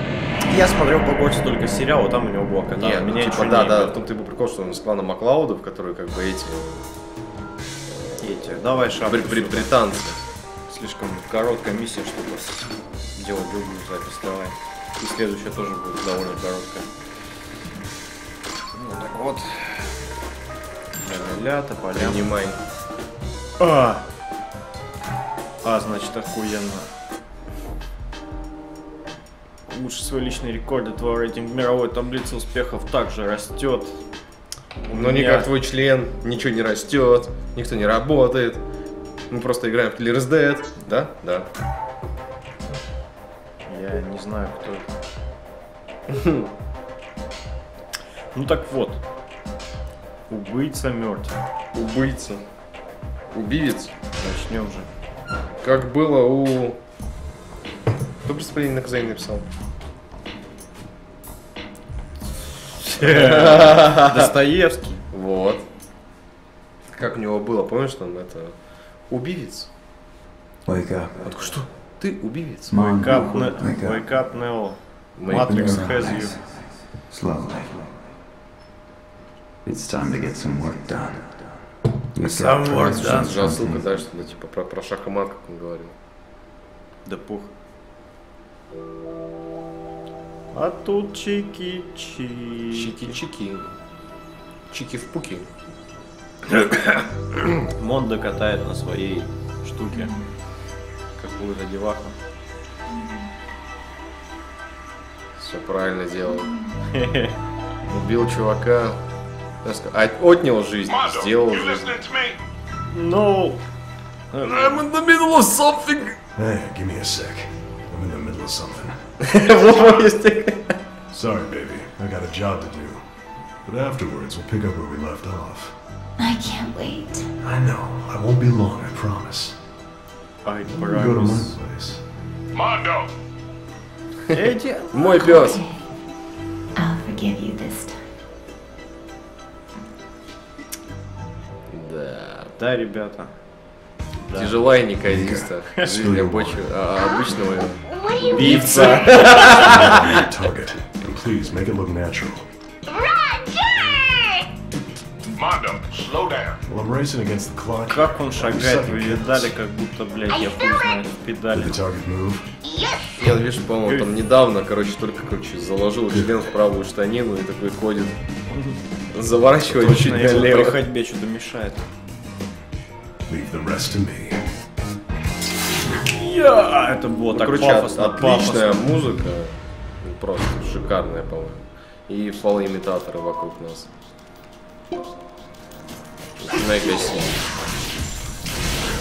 Я смотрел по Горцу только сериал, а там у него была катана. Не, ну, Меня типа, ничего да, не да, в том-то и был прикол, что он из клана Маклаудов, которые как бы эти Эти, давай шапку. бри- британцы. Слишком короткая миссия, чтобы делать другую запись. Давай. И следующая тоже будет довольно короткая. Ну так вот. Ля-ля-ля, тополя. Принимай. А! А, значит, охуенно. Лучше свой личный рекорд, твой рейтинг мировой таблицы успехов также растет. У Но меня- никак твой член, ничего не растет, никто не работает. Мы просто играем в Killer is Dead. Да? Да. Я не знаю, кто это. Ну так вот. Убийца мертв. Убийца. Убивец. Начнем же. Как было у... Кто «Преступление и наказание» написал? Достоевский. Вот. Как у него было, помнишь, там это... Убивец. Wake up. Такой, что? Ты убивец? Wake up, Wake up. Neo. Matrix has you. Slowly. It's time to get some work done. Some work done. Это же отсылка, да, что ну, типа про, про шах и мат, как он говорил. Да пух. А тут чики-чики. Чики-чики. Чики в пуки. Монда катает на своей штуке. Какую-то деваху. Все правильно делал. Убил чувака. отнял жизнь, сделал жизнь. No. I'm in the middle of something. Give me a sec. I'm in the middle of something. Sorry, baby. I got a job to do. But afterwards, we'll pick up where we left off. I can't wait. I know. I won't be long, I promise. I promise. Go to my place. Mondo! Мой пес. I'll forgive you this time. Да. Ребята. Да. Тяжела и неказиста. Жизнь рабочего, а, обычного please, make it look natural. Clock. Как он шагает, вы видали, как будто, блядь, я хуй педали. Я, видишь, по-моему, там недавно, короче, только, короче, заложил член в правую штанину и такой ходит. Заворачивает чуть ему при налево. ходьбе что-то мешает. Leave the rest to me. Я! Это было Ну, так короче, пафосно, отличная пафосно. музыка. Просто шикарная, по-моему. И фалоимитаторы вокруг нас. Мега сильно.